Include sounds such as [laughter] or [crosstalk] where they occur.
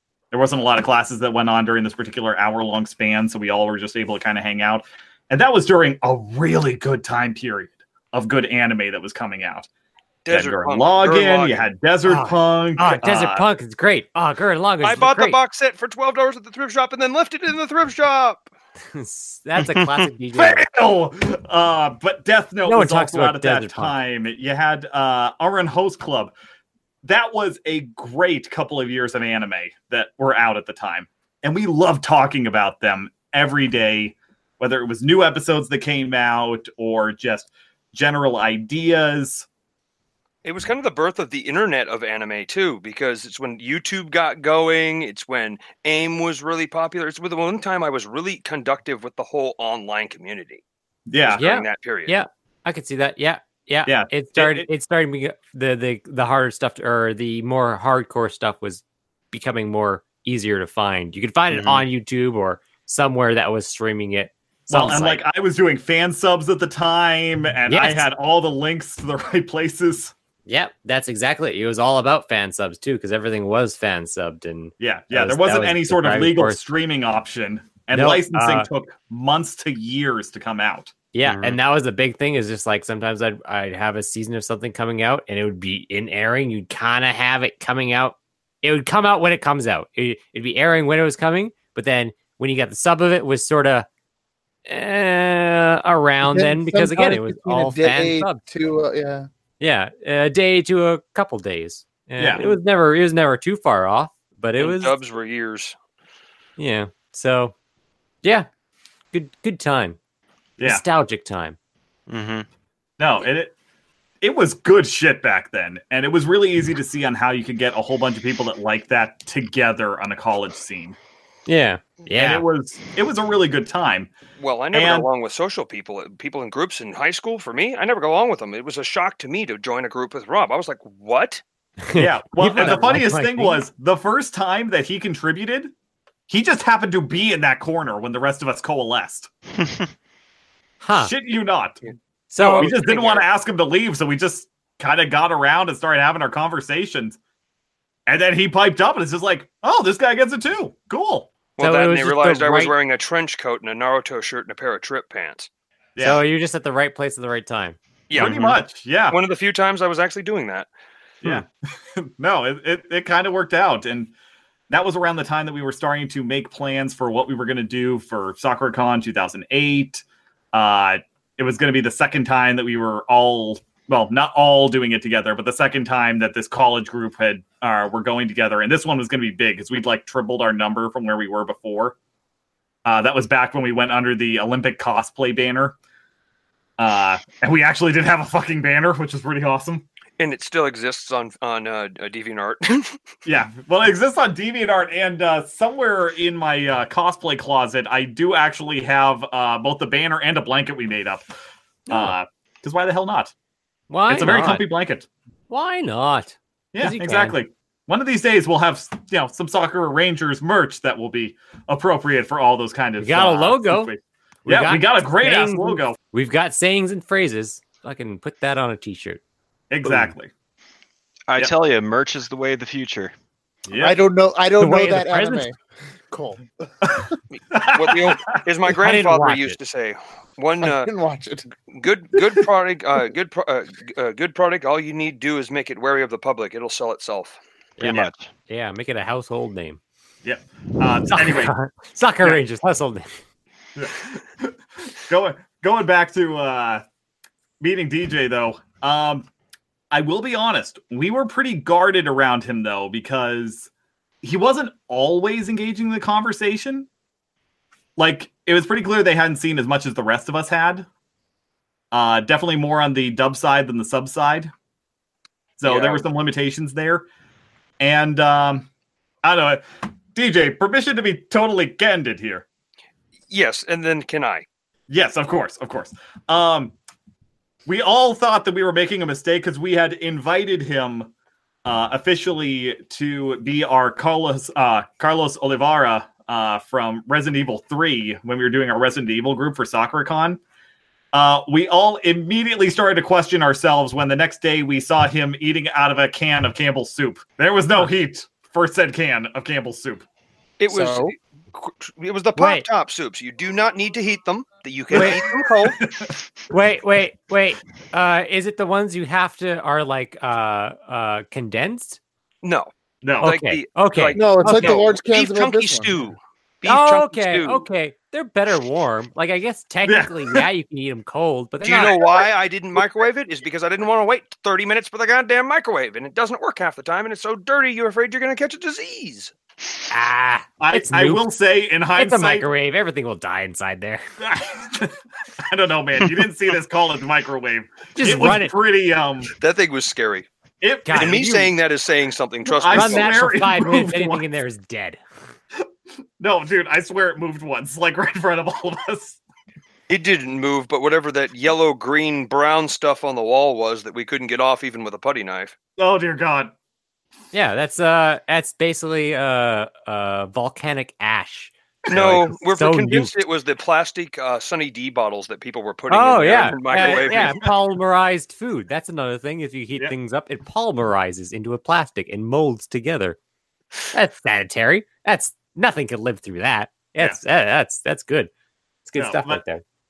There wasn't a lot of classes that went on during this particular hour long span, so we all were just able to kind of hang out. And that was during a really good time period of good anime that was coming out. Desert Gurren Punk, Lagann, Gurren you had Desert Punk. Oh, Desert uh, Punk is great. Oh, Gurren Lagann. I is bought the box set for twelve dollars at the thrift shop and then left it in the thrift shop. [laughs] That's a classic [laughs] DJ. Fail! Uh, but Death Note No one was talks also about out at that Punk. time. You had uh, Ouran Host Club. That was a great couple of years of anime that were out at the time. And we loved talking about them every day, whether it was new episodes that came out or just general ideas. It was kind of the birth of the internet of anime too, because it's when YouTube got going. It's when AIM was really popular. It's the one time I was really conductive with the whole online community Yeah. Yeah. that period. Yeah. I could see that. Yeah. Yeah, Yeah, It started. it- It, started. to be- The the the harder stuff, or the more hardcore stuff, was becoming more easier to find. You could find it Mhm. on YouTube or somewhere that was streaming it. Well, and site. like I was doing fan subs at the time, and I had all the links to the [laughs] right places. Yep, that's exactly it. It was all about fan subs too, because everything was fan subbed, and Yeah, yeah. was- there wasn't was any sort of legal force. streaming option, and No, licensing uh, took months to years to come out. yeah, Mhm. and that was the big thing. Is just like sometimes I'd I'd have a season of something coming out, and it would be in airing. You'd kind of have it coming out. It would come out when it comes out. It, it'd be airing when it was coming, but then when you got the sub of it, was sort of uh, around then because again, it was all fan day sub. to uh, yeah. Yeah, a day to a couple days. And Yeah. it was never it was never too far off, but it And was dubs were years. yeah. So yeah, good good time, Yeah, nostalgic time. Mm-hmm. no, and it it was good shit back then, and it was really easy to see on how you could get a whole bunch of people that like that together on a college scene. Yeah, and yeah. it was it was a really good time. Well, I never And- got along with social people, people in groups in high school. For me, I never got along with them. It was a shock to me to join a group with Rob. I was like, "What?" [laughs] Yeah. Well, People and the that like funniest thing thing. was the first time that he contributed, he just happened to be in that corner when the rest of us coalesced. [laughs] huh? Shit you not. So we just didn't want to ask him to leave, so we just kind of got around and started having our conversations. And then he piped up and it's just like, oh, this guy gets it too. Cool. Well, So then they just the realized I was right- wearing a trench coat and a Naruto shirt and a pair of trip pants. Yeah. so you're just at the right place at the right time. Yeah, Pretty much. Yeah. one of the few times I was actually doing that. Yeah. [laughs] no, it, it, it kind of worked out. And that was around the time that we were starting to make plans for what we were going to do for Sakura-Con 2008. Uh, it was going to be the second time that we were all, well, not all doing it together, but the second time that this college group had, uh, were going together. And this one was going to be big because we'd like tripled our number from where we were before. Uh, that was back when we went under the Olympic cosplay banner. Uh, and we actually did have a fucking banner, which was pretty awesome. And it still exists on on uh, DeviantArt. [laughs] Yeah, well, it exists on DeviantArt, and uh, somewhere in my uh, cosplay closet, I do actually have uh, both the banner and a blanket we made up. Because why the hell not? Why it's a very not? comfy blanket. Why not? Yeah, 'Cause you can. exactly. One of these days, we'll have you know some Sakura Rangers merch that will be appropriate for all those kind of. We got a uh, logo. situations. We yeah, got we got a great ass logo. We've got sayings and phrases. I can put that on a t-shirt. Exactly. I Yep. tell you, merch is the way of the future. Yeah. I don't know. I don't The know that present? anime. Cool. [laughs] what the, as my grandfather used it. to say, one I uh, didn't watch it. good good product, uh, good pro- uh, g- uh, good product. All you need do is make it wary of the public. It'll sell itself. Pretty Yeah. much. Yeah, make it a household name. Uh, [laughs] Sakura, anyway, Sakura Yeah. Rangers household name. [laughs] going going back to uh meeting DJ though. Um I will be honest, we were pretty guarded around him though because he wasn't always engaging in the conversation. Like it was pretty clear they hadn't seen as much as the rest of us had. Uh definitely more on the dub side than the sub side. So Yeah. there were some limitations there. And um I don't know. DJ, permission to be totally candid here. Yes, and then can I? Yes, of course, of course. Um, we all thought that we were making a mistake because we had invited him uh, officially to be our Carlos uh, Carlos Oliveira uh, from Resident Evil Three when we were doing our Resident Evil group for Sakura-Con. Uh, we all immediately started to question ourselves when the next day we saw him eating out of a can of Campbell's soup. There was no heat for said can of Campbell's soup. It was So? It was the pop Wait. top soups. You do not need to heat them. That you can Wait. eat them cold. [laughs] Wait, wait, wait. Uh, is it the ones you have to are like uh uh condensed? No, No, Like okay, the- okay. like- No, it's like the large cans beef chunky this one. stew. Beef oh, okay, stew. okay. They're better warm. Like I guess technically, yeah, you can eat them cold, but Do you not- know [laughs] why I didn't microwave it? Is because I didn't want to wait 30 minutes for the goddamn microwave, and it doesn't work half the time, and it's so dirty you're afraid you're going to catch a disease. Ah, I, I will say in it's a hindsight, microwave. Everything will die inside there. [laughs] I don't know, man. You didn't see this call it microwave. Just it was run it. pretty um. That thing was scary. It, God, and me you- saying that is saying something. Trust I me. Run that for five minutes. Anything once. in there is dead. [laughs] no, dude. I swear it moved once, like right in front of all of us. It didn't move, but whatever that yellow, green, brown stuff on the wall was that we couldn't get off even with a putty knife. Oh dear God. Yeah, that's uh, that's basically uh, uh, volcanic ash. No, Like, we're so convinced nuked. it was the plastic uh, Sunny D bottles that people were putting Oh in there yeah, and Uh, yeah, [laughs] polymerized food. That's another thing. If you heat Yep. things up, it polymerizes into a plastic and molds together. That's sanitary. That's nothing can live through that. That's uh, that's that's good. It's good No, stuff but- right there.